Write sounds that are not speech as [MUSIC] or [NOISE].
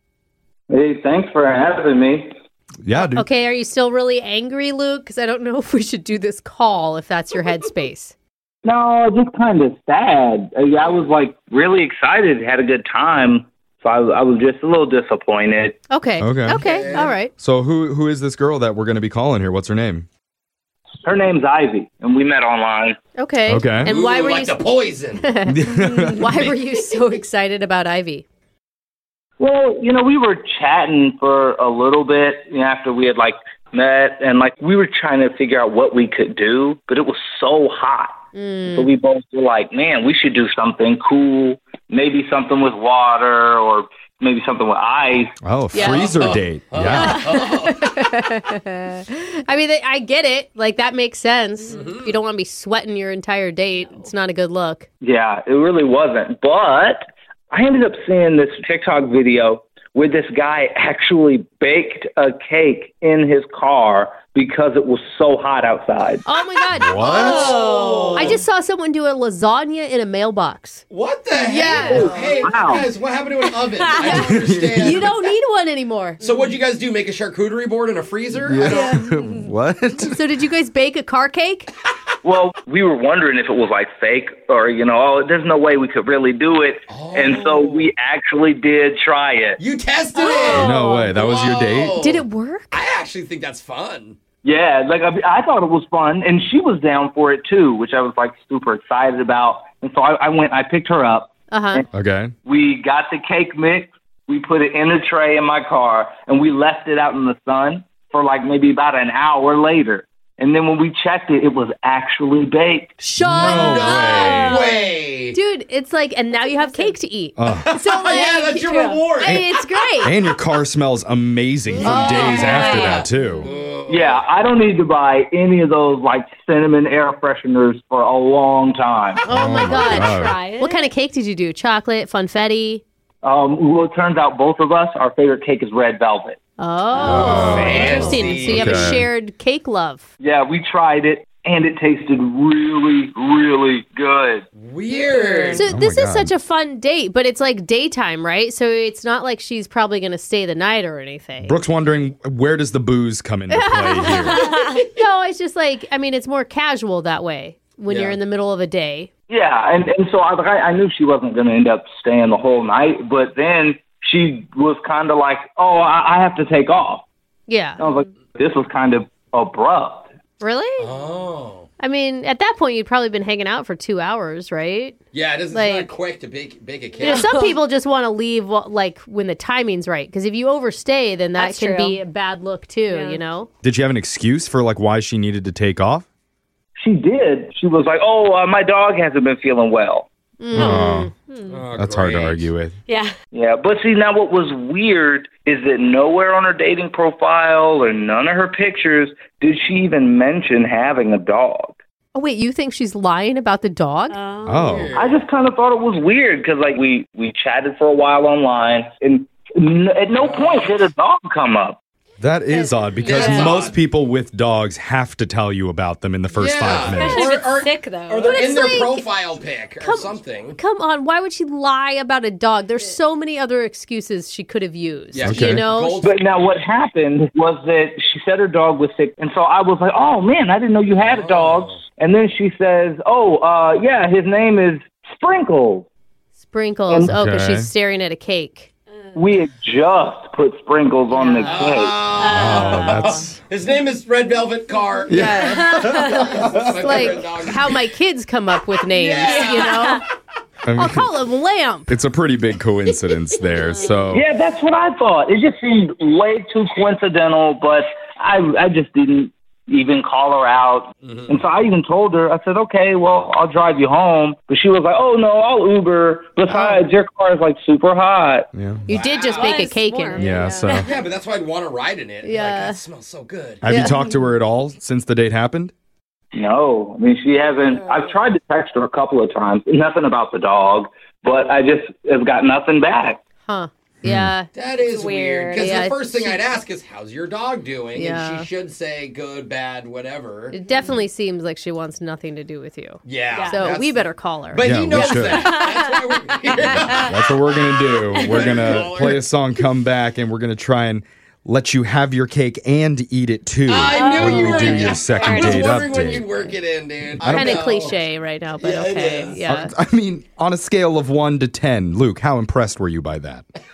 Hey, thanks for having me. Yeah, dude. [LAUGHS] okay, are you still really angry, Luke? Because I don't know if we should do this call if that's your headspace. No, just kind of sad. I I was like really excited, had a good time. So I, I was just a little disappointed. Okay. Okay. Okay. All right. So, who who is this girl that we're going to be calling here? What's her name? Her name's Ivy, and we met online. Okay. Okay. And why Ooh, were like you the poison? [LAUGHS] [LAUGHS] why were you so excited about Ivy? Well, you know, we were chatting for a little bit you know, after we had like met, and like we were trying to figure out what we could do, but it was so hot. So we both were like, man, we should do something cool, maybe something with water or maybe something with ice. Oh, Yeah. freezer date. Yeah. I mean, they- I get it. Like that makes sense. Mm-hmm. You don't want to be sweating your entire date. It's not a good look. Yeah, it really wasn't. But I ended up seeing this TikTok video where this guy actually baked a cake in his car because it was so hot outside. Oh my [LAUGHS] god. What? I just saw someone do a lasagna in a mailbox. What the heck? Yeah. Hey, Wow. guys, what happened to an oven? I [LAUGHS] don't understand. You don't need one anymore. So what'd you guys do? Make a charcuterie board in a freezer? I [LAUGHS] don't- what? So did you guys bake a car cake? Well, we were wondering if it was like fake or, you know, oh, there's no way we could really do it. And so we actually did try it. You tested Oh. it. No way. That was your date? Whoa. Did it work? I actually think that's fun. Yeah, like I, I thought it was fun, and she was down for it too, which I was like super excited about. And so I, I went, I picked her up, Uh huh. Okay. We got the cake mix. We put it in a tray in my car, and we left it out in the sun for like maybe about an hour later. And then when we checked it, it was actually baked. Shut No up. Way. Dude, it's like, and now you have cake to eat. Oh. [LAUGHS] So like, yeah, that's your reward. I mean, it's great. And your car smells amazing for days after that, too. Yeah, I don't need to buy any of those like cinnamon air fresheners for a long time. Oh my god. Try it. What kind of cake did you do? Chocolate, funfetti? Um, well, it turns out both of us, our favorite cake is red velvet. Oh, interesting. So you have a Okay. shared cake love. Yeah, we tried it, and it tasted really, really good. Weird. So this is God. such a fun date, but it's like daytime, right? So it's not like she's probably going to stay the night or anything. Brooke's wondering where does the booze come into play here? no, it's just like I mean, it's more casual that way when you're Yeah. in the middle of a day. Yeah, and and so I like, I I knew she wasn't going to end up staying the whole night, but then she was kind of like, "Oh, I, I have to take off." Yeah. I was like, "This was kind of abrupt." Really? Oh. I mean, at that point, you'd probably been hanging out for two hours, right? Yeah, it is Like- not quick to bake bake a You know, cake. [LAUGHS] some people just want to leave well, like when the timing's right, because if you overstay, then that That's can true. be a bad look too. You know? Did you have an excuse for like why she needed to take off? She did. She was like, "Oh, uh, my dog hasn't been feeling well." Oh, Oh, that's hard to great. argue with. Yeah. Yeah, but see, now what was weird is that nowhere on her dating profile or none of her pictures did she even mention having a dog. Oh wait, you think she's lying about the dog? Uh, Oh, I just kind of thought it was weird because like we we chatted for a while online, and n- at no point did a dog come up. that is odd because Yeah. most people with dogs have to tell you about them in the first Yeah. five minutes. [LAUGHS] Especially if Or- or- it's sick, though. Or they're in their like- profile pic or something. Come on, why would she lie about a dog? There's so many other excuses she could have used. Yeah, Okay. You know? Gold- But now what happened was that she said her dog was sick, and so I was like, "Oh man, I didn't know you had a dog." And then she says, "Oh, uh, yeah, his name is Sprinkles." Sprinkles. Oh, because Okay. she's staring at a cake. We had just put sprinkles on the cake. Uh, Oh, that's His name is Red Velvet Car. [LAUGHS] Yeah. My favorite like dog. how my kids come up with names, you know? [LAUGHS] I mean, I'll call him Lamp. it's a pretty big coincidence [LAUGHS] there. So Yeah, that's what I thought. It just seemed way too coincidental, but I I just didn't even call her out. And so I even told her, I said, okay, well, I'll drive you home. But she was like, oh, no, I'll Uber. Besides, your car is like super hot. Yeah. You did just bake a Nice, cake warm. in it. Yeah, so Yeah, but that's why I'd want to ride in it. Yeah. Uh, Like, it smells so good. have you talked to her at all since the date happened? No, I mean, she hasn't. I've tried to text her a couple of times, nothing about the dog, but I just have got nothing back. Huh. Hmm. Yeah. That is weird. weird, Because yeah. the first thing I'd ask is, how's your dog doing? Yeah. And she should say good, bad, whatever. It definitely seems like she wants nothing to do with you. Yeah. So that's- we better call her. [LAUGHS] But Yeah, he we knows should. that. That's why we're [LAUGHS] here. [LAUGHS] That's what we're gonna do. We're gonna play a song, come back, and we're gonna try and let you have your cake and eat it too I knew when you we were do gonna- your second I was date wondering when you'd update. work it in, dude. I don't- kind of No. cliche right now, but Yeah, it okay. is. Yeah. Uh, I mean, on a scale of one to ten, Luke, how impressed were you by [LAUGHS] that? Uh,